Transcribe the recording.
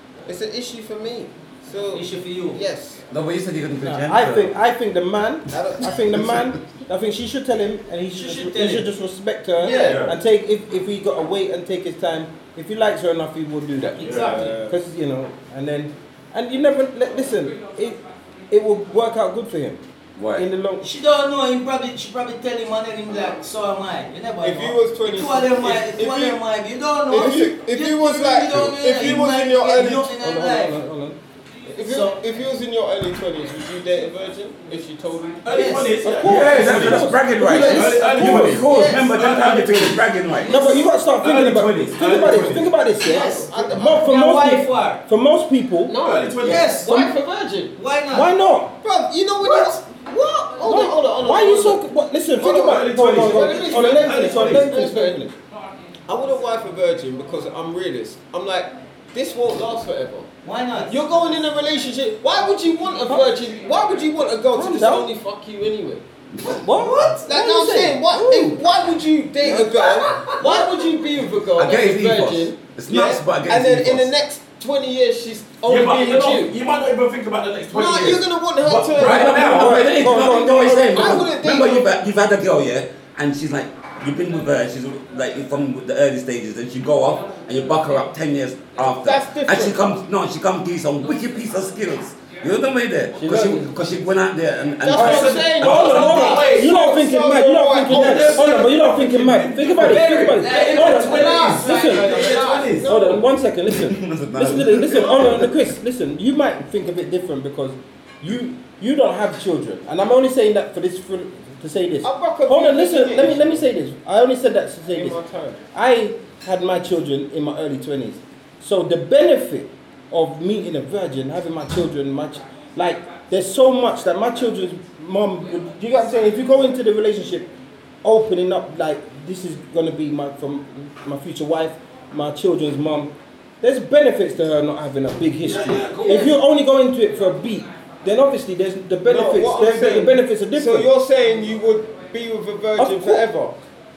It's an issue for me. So Issue for you. yes, No, but you said you couldn't pretend. I think, I think the man, I don't- I think the man, I think she should tell him, and he She should, should just, tell he should him. just respect her Yeah. and take if if he got to wait and take his time. If he likes her enough, he will do that. Exactly. Because you know, and then, and you never li- listen. It it will work out good for him in Why? the long. She don't know. He probably she probably tell him and tell him like, so am I. You never If know. you was 20 two of them might, if- two if of you- them might. You don't know. if you if you was like don't know. if you was might in your get early nothing in Hold on, life. hold on, hold on. if you So- if you was in your early twenties, would you date a virgin if she told you? Uh, Early Yes. 20s, yeah. Yeah, that's, that's bragging rights. Early- early Early, of 20s. course, Yes. remember that time between is bragging rights. No, but you gotta start thinking Early about 20s, think about early it. Think about this, yeah. Yes. For, for Now, most why people, for? for most people, Early 20s. Yes. Why for virgin? Why not? why not? Bro, you know what? What? Hold why, on, hold on, hold on. why are you hold on. so? What, listen, think on, about early it. Hold on, hold on, 20s. hold on. Let me Early finish. Hold on, 20s. let me finish. Let me finish. I wouldn't wife a virgin because I'm realist. I'm like, this won't last forever. Why not? You're going in a relationship. Why would you want a virgin? Why would you want a girl to Calm just down. only fuck you anyway? What? What? Like what I'm saying, why, if- why would you date a girl? Why would you be with a girl I get that's his a ethos. virgin? It's nuts, but I get And his then in ethos. the next 20 years, she's Yeah, only but being you, know, with you. you might not even think about the next 20 No, years. you're gonna want her But to. right No, now, no, wait, Go on, go no, on, no, go he's on. saying, I wouldn't remember think- you've had, you've had a girl, yeah, and she's like, you've been with her, she's like from the early stages, and she go off and you buck her up ten years after. That's And she different. comes, no, she comes give you some wicked piece of skills. You know what I mean there? Because she, learned. because she went out there and. and That's what I'm saying. Hold on, hold on. Stop. wait, You're not thinking stop, mad. You're not stop, thinking hold on, mad. Hold on, but you're not thinking mad. Think about it. Think about Very. it. Hold Relax. on. Listen. Nah, Hold on, one second, listen. Listen, listen, man. listen, listen, hold on, look, Chris, listen, you might think of it different because you you don't have children. And I'm only saying that for this for, to say this. I'm not Hold on, listen, confusing let me you. let me say this. I only said that to say In this. my time. I had my children in my early 20s. So the benefit of meeting a virgin, having my children, much like there's so much that my children's mom, would- do you get what I'm saying? If you go into the relationship opening up like this is gonna be my from my future wife, my children's mom, there's benefits to her not having a big history. If you only go into it for a beat, then obviously there's the benefits. what I'm there's, the saying- benefits are So different. you're saying you would be with a virgin Of course. forever?